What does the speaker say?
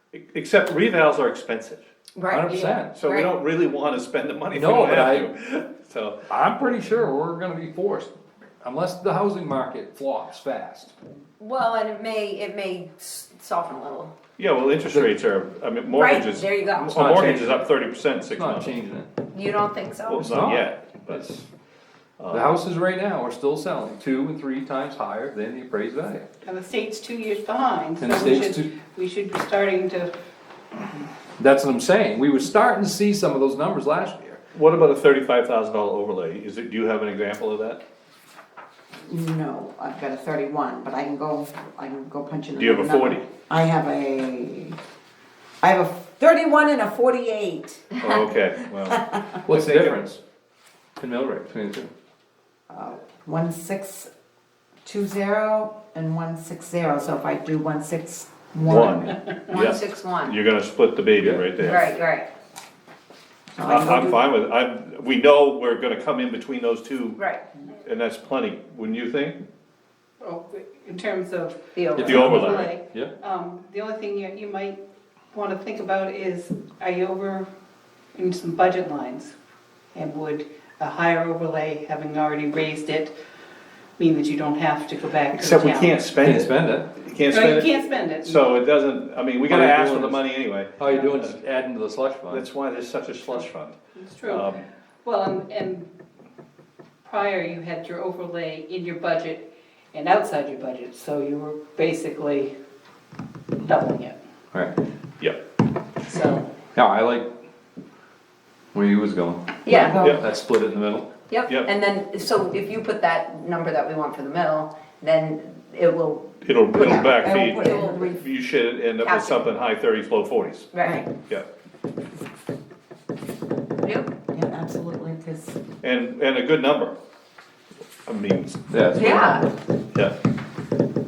Except revals are expensive, right. 100%. so we don't really wanna spend the money if we No, don't but have to, so. I'm pretty sure we're gonna be forced, unless the housing market flops fast. Well, and it may, it may s- soften a little. Yeah, well, interest rates are, I mean, Right, mortgages, there you go. a not mortgage is changing. up thirty percent six It's not months. changing it. You don't think so? Well, It's not not. yet, but, uh, It's- The houses right now are still selling two and three times higher than the appraised value. And the state's two years behind, so And the we state's should, two- we should be starting to, That's what I'm saying, we were starting to see some of those numbers last year. what about a thirty-five thousand dollar overlay, is it, do you have an example of that? No, I've got a thirty-one, but I can go, I can go punch in Do you have a another 40? number. I have a, I have a thirty-one and a forty-eight. Oh, okay, well, What's the They can- difference in mill rate between the two? One six two zero and one six zero, so if I do one six one, one. One, yeah, six, one. you're gonna split the baby right there. Right, right, so I I'm, can I'm do- fine with, it. I'm, we know we're gonna come in between those two, right. and that's plenty, wouldn't you think? oh, in terms of The The overlay. overlay. overlay. Yeah, Um, the only thing you, you might wanna think about is, are you over in some budget lines? And would a higher overlay, having already raised it, mean that you don't have to go back to the Except we town? can't spend didn't it, spend it, you can't No, you spend it, can't spend it. so it doesn't, I mean, we gotta All you're ask for doing the is- money anyway, all you're doing is adding to the slush fund. that's why there's such a slush fund. It's true. Um, Well, and, and prior, you had your overlay in your budget and outside your budget, so you were basically doubling it, Alright, Yep, so. now, I like where you was going, Yeah, Go. that split it in the middle. yep. Yep. And then, so if you put that number that we want for the mill, then it will, it'll, it'll Yeah, I will put backfeed, it in the- you should end up with Calculate. something high thirties, low forties, right, yeah. yep. Yeah, absolutely, cause And, and a good number. I mean, Yeah, it's Yeah, yeah,